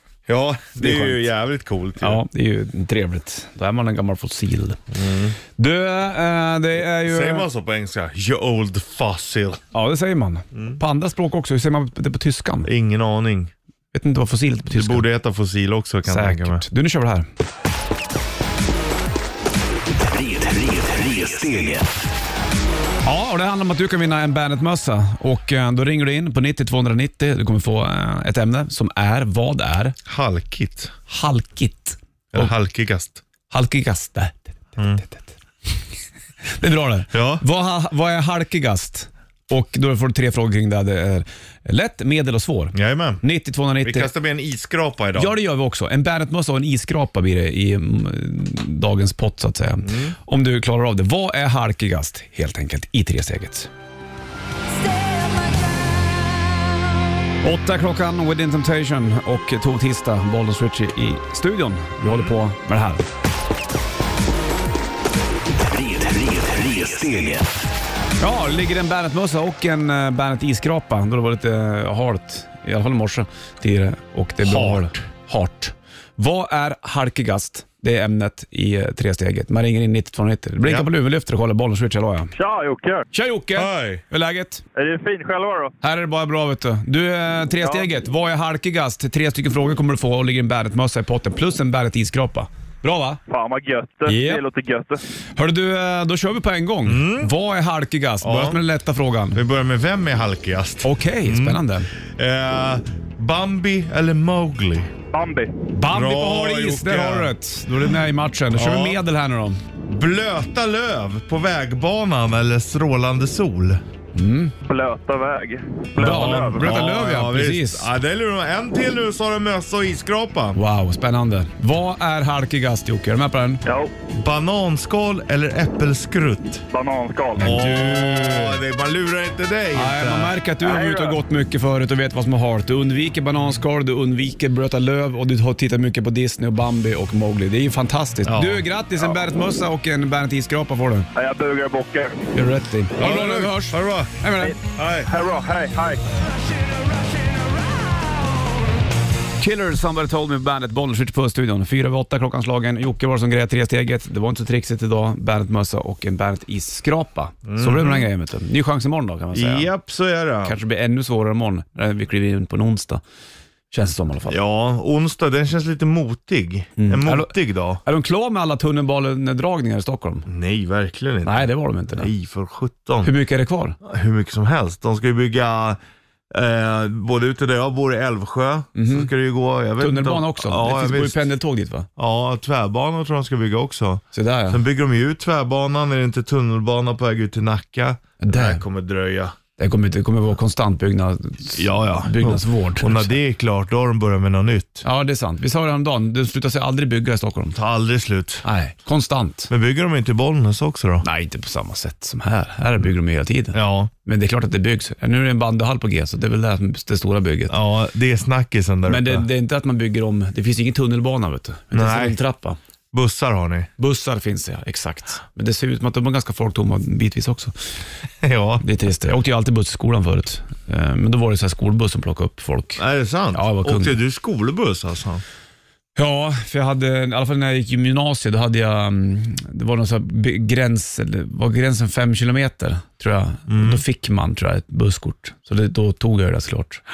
Ja, det är är ju skönt. jävligt coolt. ju. Ja, det är ju trevligt. Då är man en gammal fossil. Du, eh, det är ju... Mm. Säger man så på engelska? You old fossil. Ja, det säger man. Mm. På andra språk också. Hur säger man det på tyskan? Ingen aning. Vet inte vad fossilt på Det tyskan. borde heta fossil också kan jag tänka mig. Säkert. Du, nu kör vi det här. Red, red, ressteget. Ja, och det handlar om att du kan vinna en Bandet-mössa. Och eh, då ringer du in på 90 290. Du kommer få eh, ett ämne som är, vad är? Halkigt. Halkigt. Eller halkigast. Halkigast. Det är bra det. Ja. Vad, ha- vad är halkigast? Och då får du tre frågor kring det. Det är lätt, medel och svår. Jajamän. 90 290. Vi kastar med en isskrapa idag. Ja, det gör vi också. En Bandet-mössa och en isskrapa blir det i mm, dagens pott, så att säga. Om du klarar av det. Vad är halkigast, helt enkelt, i tresteget? Åtta klockan, Within Temptation och tog tisdag, Bollnäs Ritchie i studion. Vi håller på med det här. Red, red, ressteget. Ja, det ligger en Bandet-mössa och en eh, Bandet-isskrapa. Då det var lite eh, halt, i alla fall i morse, tidigare. Och det är bra. Hart. Hart. Vad är halkigast? Det är ämnet i eh, tresteget. Man ringer in 9290. Det blinkar Ja. på luvenlyfter och kollar bollen switch, hallå ja. Tja Jocke! Tja Jocke! Hej. Hur är läget? Är det fint själva då? Här är det bara bra vet du. Du, eh, tresteget. Vad är halkigast? Tre stycken frågor kommer du få och ligger en Bandet-mössa i potten plus en Bandet-isskrapa. Bra va? Fan vad gött det. Ja. Det låter gött det. Hörru du, eh, då kör vi på en gång. Mm. Vad är halkigast? Börja med den lätta frågan. Vi börjar med vem är halkigast? Okej, Mm. spännande. Eh, Bambi eller Mowgli? Bambi. Bambi på Bra, har is, där Jocke. har du det. Då är det med i matchen. Då kör Ja. vi medel här nu då. Blöta löv på vägbanan eller strålande sol? Blöta väg. Bra. Blöta löv. Blöta löv, ja, visst. precis. Ja, det är lurigt. En till nu så har du mössa och isskrapa. Wow, spännande. Vad är halkigast Jocke? Är du med på den? Ja, Bananskal eller äppelskrutt? bananskal. Åh, det- man lurar inte dig. Nej, inte. man märker att du har Nej, varit ute och då. gått mycket förut och vet vad som är halt. Du undviker bananskal, du undviker Bröta löv och du har tittat mycket på Disney och Bambi och Mowgli. Det är ju fantastiskt. Ja. Du, grattis! En Bernt-mössa och en Bernt-isskrapa får du. Ja, jag bugar och bockar. Gör du rätt i. Ha Ja, det bra nu, vi hörs! Ha det bra. Hej med dig. Hej. Hej då, hej, hej. Killer Somebody Told Me Bandet, Bollnäs på studion. Fyra över åtta klockan slagen. Jocke var det som grejade tresteget. Det var inte så trixigt idag. Bandet-mössa och en Bandet-isskrapa. Så blev det med den grejen vet du. Ny chans imorgon då kan man säga. Japp, så är det. Kanske blir ännu svårare imorgon när vi kliver in på en onsdag. Känns det som i alla fall. Ja, onsdag, den känns lite motig. En motig dag. Är de klara med alla tunnelbanedragningar i Stockholm? Nej, verkligen inte. Nej, det var de inte. Nej. Mm. Nej, för sjutton. Hur mycket är det kvar? hur mycket som helst. De ska ju bygga eh, både ute där jag bor i Älvsjö, så ska det ju gå. Jag vet inte Tunnelbana om, också? Ja, det Mhm. det finns visst. ju pendeltåg dit va? ja, tvärbanor tror jag de ska bygga också. Så där ja. Sen bygger de ju ut tvärbanan, är det inte tunnelbana på väg ut till Nacka? Det här Där. kommer dröja. Det kommer, det kommer vara konstant byggnad, Ja, ja. byggnadsvård. Och när det är klart, då har de börjat med något nytt. Ja, det är sant. Vi sa det häromdagen, det slutar sig aldrig bygga i Stockholm. Tar aldrig slut. Nej, konstant. Men bygger de inte i Bollnäs också då? Nej, inte på samma sätt som här. Här bygger de ju hela tiden. Ja, Men det är klart att det byggs. Nu är det en bandyhall på G, så det är väl det, som- det stora bygget. ja, det är snackisen där Men det, uppe. det är inte att man bygger om, det finns ingen tunnelbana vet du. Men det Nej. är en trappa. Bussar har ni. Bussar finns det, ja, exakt. Men det ser ut som att de är ganska folktomma bitvis också. ja. Det är trist. Jag åkte ju alltid buss i skolan förut. Eh, Men då var det så här skolbuss som plockade upp folk. Är det sant? Ja, det var kung. Åkte du skolbuss alltså? Ja, för jag hade, i alla fall när jag gick i gymnasiet, då hade jag, mm, det var någon så här be- gräns, eller var gränsen fem kilometer tror jag. Mm. Då fick man tror jag ett busskort. Så det, då tog jag det såklart.